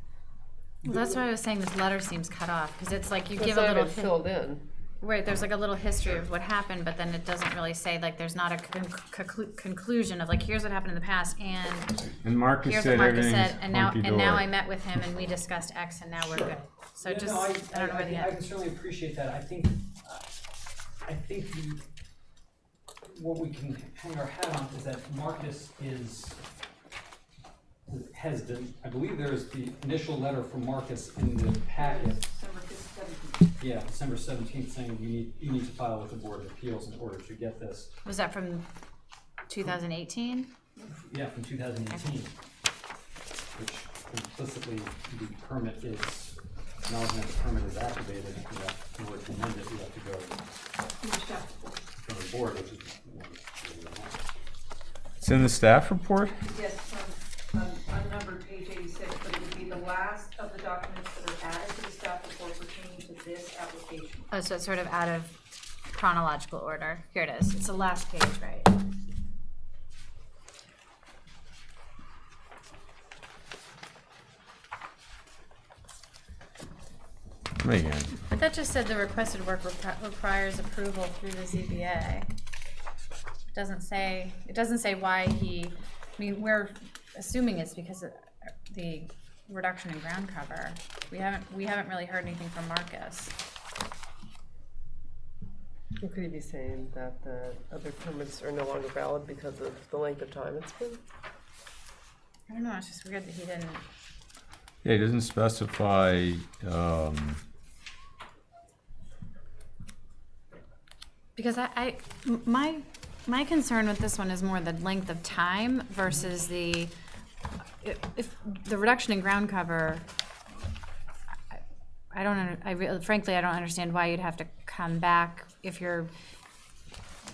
Well, that's why I was saying this letter seems cut off, because it's like you It's give a not little, even hi- filled in. right, there's like a little history of what happened, but then it doesn't really say, like, there's not a con- conclu- conclusion of like, here's what happened in the past, and And Marcus here's said what Marcus everything's said, and now, and now I hunky-dory. met with him and we discussed X and now we're Sure. good. So Yeah, just, no, I don't know where the I end. can certainly appreciate that, I think, uh, I think the, what we can hang our hat on is that Marcus is, has been, I believe there is the initial letter from Marcus in the packet. Yeah, December seventeenth, saying you need, you need to file with the Board of Appeals in order to get this, Was that from two thousand eighteen? yeah, from two thousand eighteen. Which implicitly, the permit is, acknowledgement the permit is activated, you have, in order to amend it, you have to go from the board, which is. It's in the staff report? Yes, um, um, unnumbered page eighty-six, but it would be the last of the documents that are added to the staff report pertaining to this application. Oh, so it's sort of out of chronological order. Here it is. It's the last page, right? Man, But that just said the requested work repri- requires approval through the ZBA. Doesn't say, it doesn't say why he, I mean, we're assuming it's because of the reduction in ground cover. We haven't, we haven't really heard anything from Marcus. Or Could he be saying that the other permits are no longer valid because of the length of time it's been? I don't know, it's just weird that he didn't, yeah, it doesn't specify, um, because I, I, m- my, my concern with this one is more the length of time versus the, i- if, the reduction in ground cover, I don't, under- I really, frankly, I don't understand why you'd have to come back if you're, you